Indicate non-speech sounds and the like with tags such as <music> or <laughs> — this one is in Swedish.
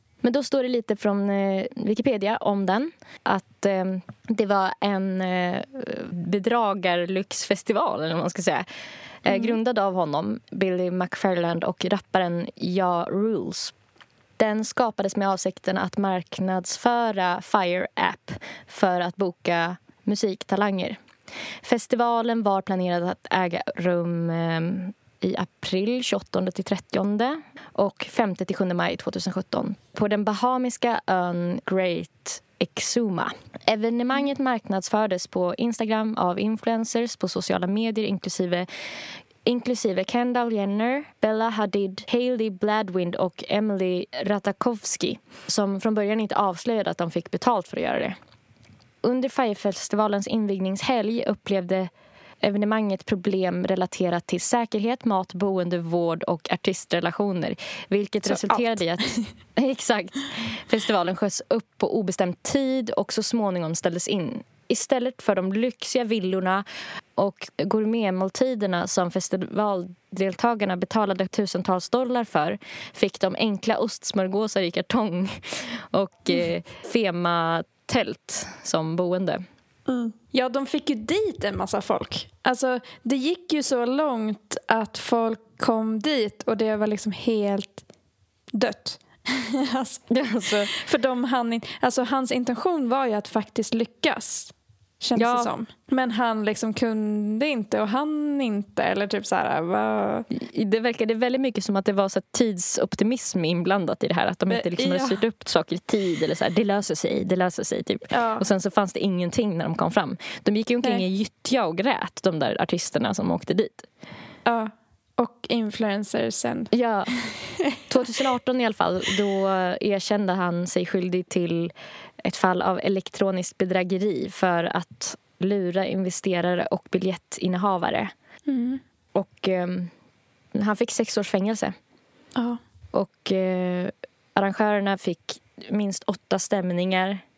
Men då står det lite från eh, Wikipedia om den. Att eh, det var en eh, bedragarlyxfestival, eller vad man ska säga. Eh, grundad av honom, Billy McFarland och rapparen Ja Rules. Den skapades med avsikten att marknadsföra Fire App för att boka musiktalanger. Festivalen var planerad att äga rum i april 28 till 30 och 5 till 7 maj 2017 på den bahamiska ön Great Exuma. Evenemanget marknadsfördes på Instagram av influencers på sociala medier inklusive inklusive Kendall Jenner, Bella Hadid, Hailey Bladwind och Emily Ratajkowski som från början inte avslöjade att de fick betalt för att göra det. Under Firefestivalens invigningshelg upplevde evenemanget problem relaterat till säkerhet, mat, boende, vård och artistrelationer. Vilket Så resulterade i att <laughs> exakt, festivalen sköts upp på obestämd tid och så småningom ställdes in. Istället för de lyxiga villorna och gourmetmåltiderna som festivaldeltagarna betalade tusentals dollar för fick de enkla ostsmörgåsar i kartong <laughs> och eh, <laughs> Fema-tält som boende. Ja, de fick ju dit en massa folk. Alltså, det gick ju så långt att folk kom dit och det var liksom helt dött. <laughs> alltså, Alltså, för de hann inte, alltså, hans intention var ju att faktiskt lyckas. Känns Ja. det som. Men han liksom kunde inte och han inte. Eller typ så här, vad... det verkade väldigt mycket som att det var så tidsoptimism inblandat i det här. Att de inte liksom hade Ja. styrt upp saker i tid. Eller så här, det löser sig, det löser sig. Typ. Ja. Och sen så fanns det ingenting när de kom fram. De gick ju omkring Nej. i gyttja och grät, de där artisterna som åkte dit. Ja. Och influencersen. Ja. <laughs> 2018 i alla fall, då erkände han sig skyldig till ett fall av elektroniskt bedrägeri för att lura investerare och biljettinnehavare. Mm. Och eh, han fick sex års fängelse. Ja. Och eh, arrangörerna fick minst åtta stämningar.